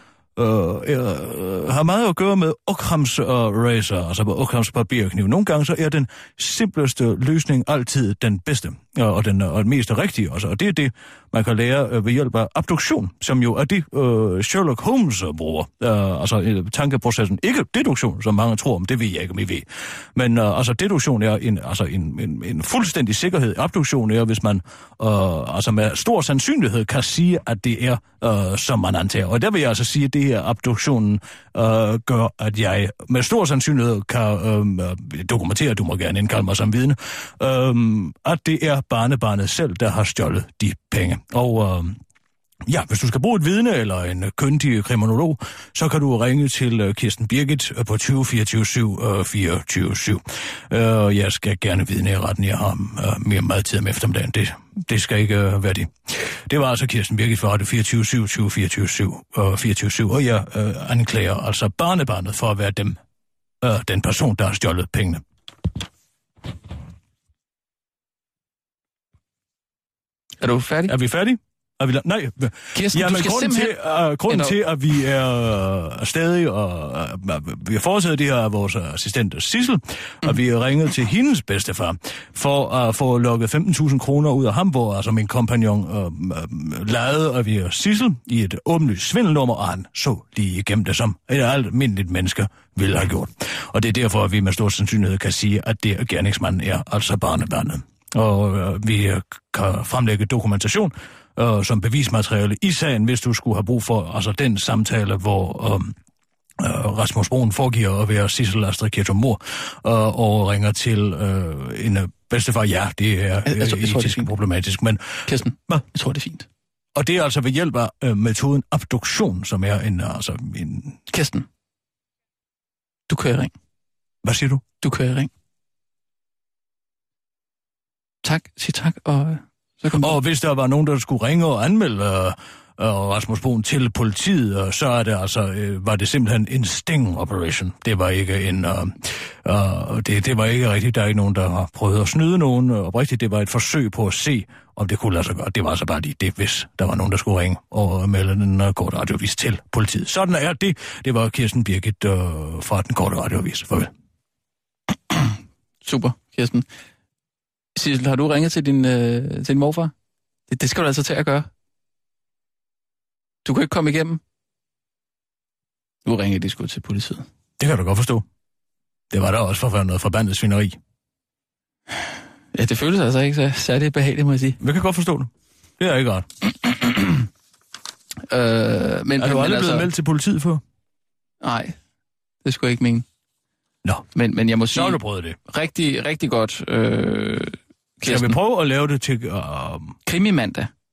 øh, øh, har meget at gøre med Ockhams og Razor, altså på Ockhams papirkniv. Nogle gange så er den simpleste løsning altid den bedste, og, og den, øh, og den mest rigtige også. Og det er det, man kan lære øh, ved hjælp af abduktion, som jo er det, øh, Sherlock Holmes øh, bruger. Øh, altså øh, tankeprocessen. Ikke deduktion, som mange tror om, det ved jeg ikke, om I ved. Men øh, altså deduktion er en, altså, en, en, en fuldstændig sikkerhed. Abduktion er, hvis man øh, altså med stor sandsynlighed kan sige, at det er, øh, som man antager. Og der vil jeg altså sige, at det her abduktionen øh, gør, at jeg med stor sandsynlighed kan øh, øh, dokumentere, du må gerne indkalde mig som vidne, øh, at det er barnebarnet selv, der har stjålet de penge. Og øh, Ja, hvis du skal bruge et vidne eller en øh, kyndig kriminolog, så kan du ringe til øh, Kirsten Birgit øh, på 20 24 7 øh, 24 7. Øh, Jeg skal gerne vidne i retten. Jeg har øh, mere meget tid om eftermiddagen. Det, det skal ikke øh, være det. Det var altså Kirsten Birgit fra Radio 24 7 20 24 7 øh, 24 7. Og jeg øh, anklager altså barnebarnet for at være dem, øh, den person, der har stjålet pengene. Er du færdig? Er vi færdige? Er vi la- Nej. Kirsten, ja, du men skal grunden, simpelthen- til, uh, grunden Eller- til, at vi er øh, stadig, og uh, vi har foretaget det her af vores øh, assistent Sissel, og vi har ringet til hendes bedstefar, for at få lukket 15.000 kroner ud af ham, hvor altså min kompagnon uh, uh, lejede, og vi er Sissel i et åbenlyst svindelnummer, og han så lige igennem det, som et almindeligt menneske ville have gjort. Og det er derfor, at vi med stor sandsynlighed kan sige, at det er gerningsmanden er altså barnebarnet. Og øh, vi øh, kan fremlægge dokumentation øh, som bevismateriale i sagen, hvis du skulle have brug for altså den samtale, hvor øh, øh, Rasmus Broen foregiver at være Sissel Astrid Kirchhoff Mor øh, og ringer til øh, en øh, bedstefar. Ja, det er øh, altså, jeg tror, det er etisk problematisk, men... Kirsten, jeg tror, det er fint. Og det er altså ved hjælp af øh, metoden abduktion, som er en... øh, Altså en... Kirsten, du kører i ring. Hvad siger du? Du kører i ring. Tak, sig tak, og øh, så kom Og hvis der var nogen, der skulle ringe og anmelde øh, øh, Rasmus Broen til politiet, øh, så er det altså, øh, var det simpelthen en sting operation. Det var ikke en... Øh, øh, det, det var ikke rigtigt. Der er ikke nogen, der har prøvet at snyde nogen øh, oprigtigt. Det var et forsøg på at se, om det kunne lade sig gøre. Det var altså bare lige det, hvis der var nogen, der skulle ringe og melde den øh, korte radiovis til politiet. Sådan er det. Det var Kirsten Birgit øh, fra den korte radiovis. Farvel. Super, Kirsten. Sissel, har du ringet til din, øh, til din morfar? Det, det skal du altså til at gøre. Du kan ikke komme igennem. Nu ringer de sgu til politiet. Det kan du godt forstå. Det var da også for noget forbandet svineri. Ja, det føles altså ikke så særligt behageligt, må jeg sige. Jeg kan godt forstå det. Det er ikke rart. øh, men, er du men aldrig blevet meldt til politiet for? Nej, det skulle jeg ikke mene. Nå. Men, men jeg må sige... har du prøvet det. Rigtig, rigtig godt. Øh, Skal vi prøve at lave det til... Øh... Krimimandag.